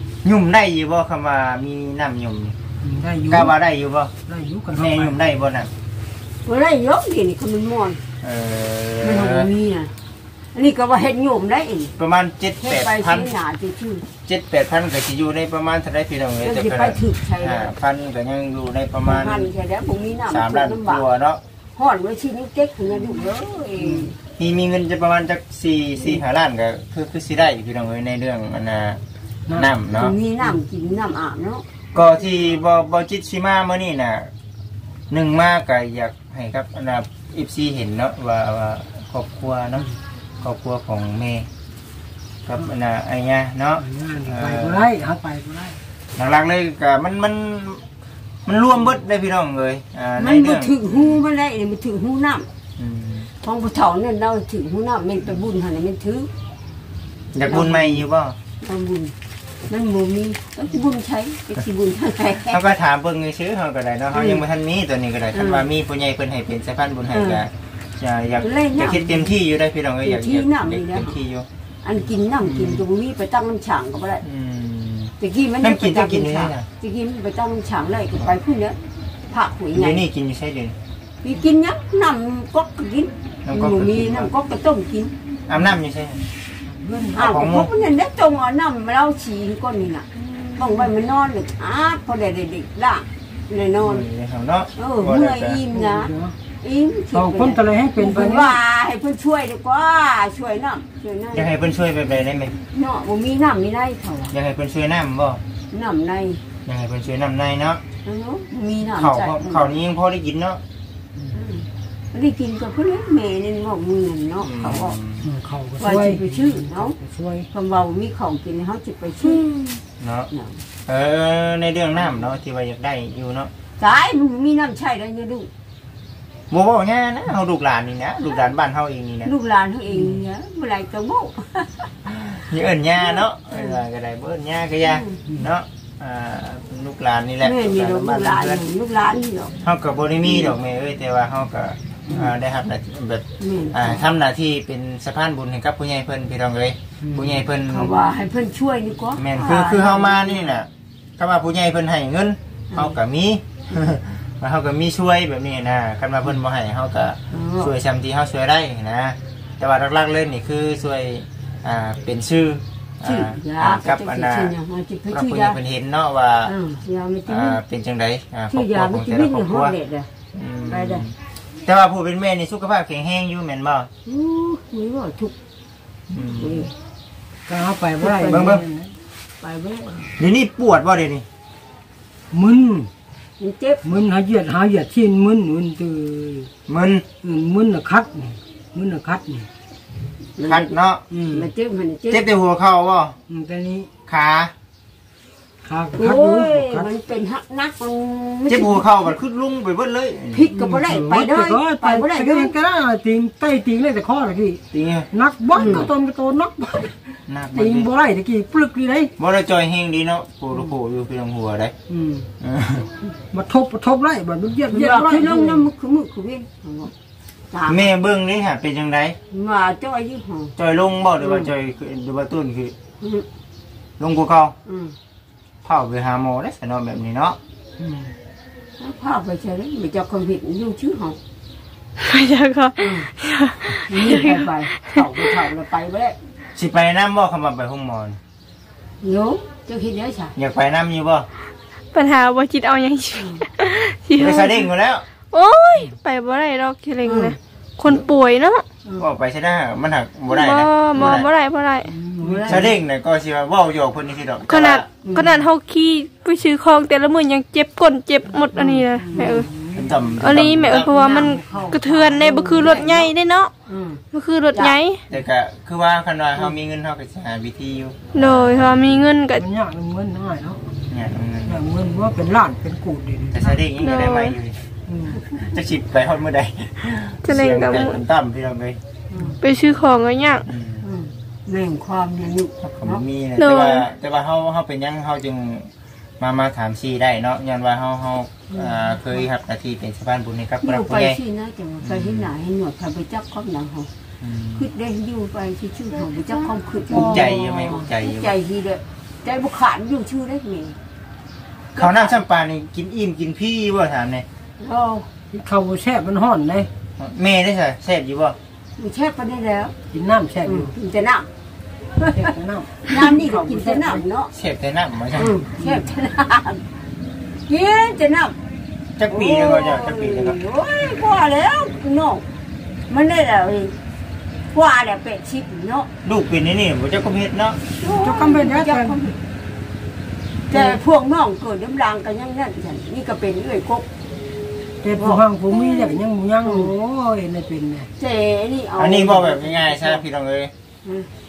ยุ่มได้อยู่บ่คำว่ามีน้ำยุ่มนี่ได้อยู่กล้าว่าได้อยู่บ่ได้อยู่กันแม่ยุ่มได้บ่น่ะบ่ได้ยกนี่นี่คือมันม่วนเอมันอบ่มีน่ะอันนี้ก็ว่าเฮ็ดโยมได้อีกประมาณเฮ็ด7ไป8พัน สิหน้าซื่อ7 8พันก็สิอยู่ในประมาณเท่าใดพี่น้องๆเอ้ยแล้วแต่สิก็ไปถึกใช่ห้าแล้วพันก็ยังอยู่ในประมาณพันแค่แล้วบ่มีน้ำสามล้านลำกบากว่าเนาะ ฮ้อนไว้ชิ้นเจ๊กเนี่ยดูเด้อ มีมีเงินจะประมาณจักสี่สี่ห้าล้านก็คือคือสิได้อยู่พี่น้องเอ้ยในเรื่องอันน่ะน้ำเนาะมีน้ำกินน้ำอาบเนาะก็ที่บอบอจิตชิมาเมื่อนี่น่ะหนึ่งมากก็อยากให้ครับอันน่ะอีซีเห็นเนาะว่าว่าครอบครัวเนาะครอบครัวของแม่ครับอันน่ะไอ้เนี่ยเนาะไปบ่ได้เอาไปบ่ได้หลักๆเลยก็มันมันมันรวมเบิดได้พี่น้องเลยอ่าในมันบ่เรื่องถึงหูมันได้นี่มันถึงหูน้ำอืม ของผู้เฒ่านั่นเราถึงหูน้ำมันไปบุญหั่นน่ะมันถืออยากบุญไหมอยู่บ่ทำบุญมันบ่มีต้องสิบุญใช้ไปสิบุญทางไหน เขาก็ถามเบิ่งซื้อๆเขาก็ได้เนาะเขาอืมยังบ่ทันมีตัวนี้ก็ได้อืมคันว่ามีผู้ใหญ่เพิ่นให้เป็นสะพานบุญให้อืมก็จะอยากเล่นจะน้ำคิดเต็มที่อยู่ได้พี่น้องเอ้ยอยากเต็มที่อยากน้ำนี่นะ เต็มที่อยู่อันกินน้ำกินก็บ่มีไปตั้งน้ำฉางก็บ่ได้อืม ตะกี้มันน้ำกินไปตั้งจะกินได้ฉางไงตะกี้มันไปตั้งน้ำฉางเลยก็ไปพุ่นเนี้ยผักหวยเดี๋ไงยวนี้กินอยู่ใช่เดือนไปกินยังน้ำก๊อกก็กิน น้ำก๊อกก็บ่มีกินน้ำก๊อกก็ต้มกินอาบน้ำอยู่ใช่อ้าวของหมู่พวกมันเนี่ยจงเอาน้ำมาเล่าฉี่ก้นนี่น่ะต้องไปมันนอนเลยอ้าพอได้เด็กๆล่ะเลยนอนในเขาเนาะเออเมื่อยอิ่มนะอิ่มสองคนก็เลยให้เป็นไปเพิ่นนี่ว่าให้เพิ่นช่วยดีกว่าช่วยน้ำช่วยน้ำอยากให้เพิ่นช่วยไปไปได้ไหมเนาะบ่มีน้ำมีได้เขาอะอยากให้เพิ่นช่วยน้ำบ่น้ำในอยากให้เพิ่นช่วยน้ำในเนาะเอนาะมีน้ำเขาใจวเขาวนี้ยังพอได้กินเนาะ ไม่ได้กินกับเพื่อนแม่นี่บอกมือนั่นเนาะเขาบอกอืมเขาก็ว่าช่วยจะไปชื่อเนาะช่วยคำว่ามีของกินเขาจะไปชื่อเนาะเนาะเออในเรื่องน้ำเนาะที่ว่าอยากได้อยู่เนาะตายมันมีน้ำใช่แล้วเนี่ยลูกโมบอกง่ายนะเฮาลูกหลานนี่นะลูกหลานบ้านเฮาเองนี่นะลูกหลานเขาเองเนี่ยเมื่อไรจะโม่อย่าเอิ้นย่าเนาะเอิ้นว่าก็ได้บ่เอิ้นย่าก็ย่าเนาะอ่าลูกหลานนี่แหละแม่นี่เราลูกหลานเพื่อนลูกหลานนี่หรอกเฮาก็บ่ได้มีดอกแม่เอ้ยแต่ว่าเฮาก็ อ่าได้รับหน้าที่แบบแม่อ่าทำหน้าที่เป็นสะพานบุญให้กับผู้ใหญ่เพิ่นพี่น้องเอ้ยผู้ใหญ่เพิ่นเขาว่าให้เพื่อนช่วยนี่ก็แม่นคือคือเฮามานี่น่ะคำว่าผู้ใหญ่เพิ่นให้เงินเฮาก็มีว่าเฮาก็มีช่วยแบบนี้นะคันว่าเพิ่นบ่ให้เฮาก็ช่วยซำที่เฮาช่วยได้นะแต่ว่าหลักๆเลยนี่คือช่วยอ่าเป็นชื่อชื่ออ่ายากับอันน่ะชื่อยาจิตกับชื่อผู้ใหญ่ยาเพิ่นเห็นเนาะว่าอืมยาไม่กินอ่าเป็นจังไดอ่าครอชื่บอครัยาวขไม่องกินแต่นี่ละครอบครัห้อวงเด็ดเลยอืมไปเด้อ แต่ว่าผู้เป็นแม่นี่สุขภาพแข็งแรงอยู่แม่นบ่อู้มีว่าทุกอืมนี่ก็เอาไปบ่ได้เบิ่งเบิ่งไปเว้ยเดี๋ยวนี้ปวดบ่เดี๋ยวนี้มึนมันเจ็บมึนหาเหยียดหาเหยียดชิ้นมึนมึนตือมึนอืมมึนน่ะคัดนี่มึนน่ะคัดนี่คัดเนาะอืมมันเจ็บมันเจ็เจ็บบแต่หัวเข่าบ่อืมแต่นี้ขา ขาก็โอ้คัดอยู่ยคัดมันเป็นหักนักมันเจ็บหัวเข่ามันขึ้นลุ่งไปเบิดเลยพลิกก็บ่ได้ไปได้ก็ไปไปบ่ได้ไปเด้อก็ได้ติงใต้ติงเลยแต่ข้อตะกี้ตีไงนักบอลก็ตนก็โตนักบอลหนักติงบ่ได้ตะกี้ปลึกนี่เลยบ่ได้จอยแห้งดีเนาะปูรูปูอยู่เพียงหัวได้อืมเออมาทบมาทบได้บ่มันเหยียดเหยียดอยากบ่ขึ้นลได้งน้ำมือคือมือคือเว้นตามแม่เบิ่งนี่ฮะเป็นจังไดมาจ้อยยี่ห้อจอยลงบ่หรือว่าจอยคือหรือว่าต้นคืออืมลงกว่าเก่าอืมเผาไปหาหมอได้สนอแบบนี้เนาะอืมพาไปใช่ไหมไม่จะคนผิดอยู่ชื่อห้องไม่ใช่ก็นี่ไปไปเข่าไปเข่าแล้วไปบ่ได้สิไปน้ำบ่คำว่าไปห้องหมอนโยจะคิดได้ใช่อยากไปน้ำอยู่บ่ปัญหาว่าจิตเอายังชีชีไปซาเด้งอยู่แล้ว โอ้ย ไปบ่ได้ดอกคิเลงนะคนป่วยเนาะบ่ไปใช่ได้มันหักบ่ได้บ่นะบ่บ่ได้บ่ได้ ซาเด้งน่ะก็สิว่าเว้าหยอกเพิ่นนี่สิดอกขนาดขนาดเฮาขี่ไปซื้อของแต่ละมื้อยังเจ็บก้นเจ็บหมดอันนี้เลยแม่เอ้ยเป็นจำอันนี้แม่เอ้ยเพราะว่ามันกระเทือนในบ่คือรถใหญ่เด้เนาะอืมบ่คือรถใหญ่แต่ก็คือว่าคันว่าเฮามีเงินเฮาก็สิหาวิธีอยู่โดยเพราะว่ามีเงินก็มันยากมันเงินน้อยเนาะเนี่ยเอาเงินอย่างเงินว่าเป็นล้านเป็นกูดดิแต่ซาเด้งยังก็ได้ใหม่อยู่ดิอืมจะสิไปฮอดมื้อใดจะเล่นกับเสียงแต่ต่ำๆพี่น้องเอ้ยไปซื้อของก็ยาก อืม อืมแม่งความเนี่ยยุผมเนาะมีนะโดแต่ยว่าแต่ว่าเฮาเฮาเป็นหยังเฮาจึงมามาถามชีได้เนาะย้อนว่าเฮาเฮาอ่าเคยรับหน้าที่เป็นสะพานบุญให้กับอผู้รัยู่กไปผู้ใหญ่ที่นะจังไปที่ไหนให้หนวดพาไปจับข้อมหนังเขาอืมคิดได้อยู่ไปที่ชื่อของไปจับข้อมคิดอุกใจอยู่ไหมอุกใจอยู่ ใจดีเลยใจบุขาดอยู่ชื่อได้ไหมข้าวหน้าช่ำปลานี่กินอิ่มกินพี่บ่ถามเนี่ยโอ้ข้าวแช่บมันห่อนเลยแม่ได้ใช่แซ่บอยู่บ่ไม่แช่ไปได้แล้วกินน้ำแช่บอือมยู่กินแต่น้ แช่บน้ำน้ำนี่ก็กินแต่น้ำเนาะแซ่บแต่น้ำมาใช่อืมแช่แต่น้ำกินแต่น้ำจักปีแล้วก็จะจักปีแล้วก็โอ้ยกว่าแล้วน้องมันได้แล้วกว่าแล้วเป็ดชิปเนาะลูกเป็นนี่นี่บ่จักก็เฮ็ดเนาะำเจ้าคำเป็นนะจัแต่กคำแต่พวกน้องเกิดน้ำรางกันยังนั่นฉันนี่ก็เป็นเอ้ยกบแต่ผู้ห้างผู้มีอย่างยังยังโอ้ยในเป็นไงเจนี่เอาอันนี้บ่แบบง่ายๆใช่พี่น้องเอ้ย อืม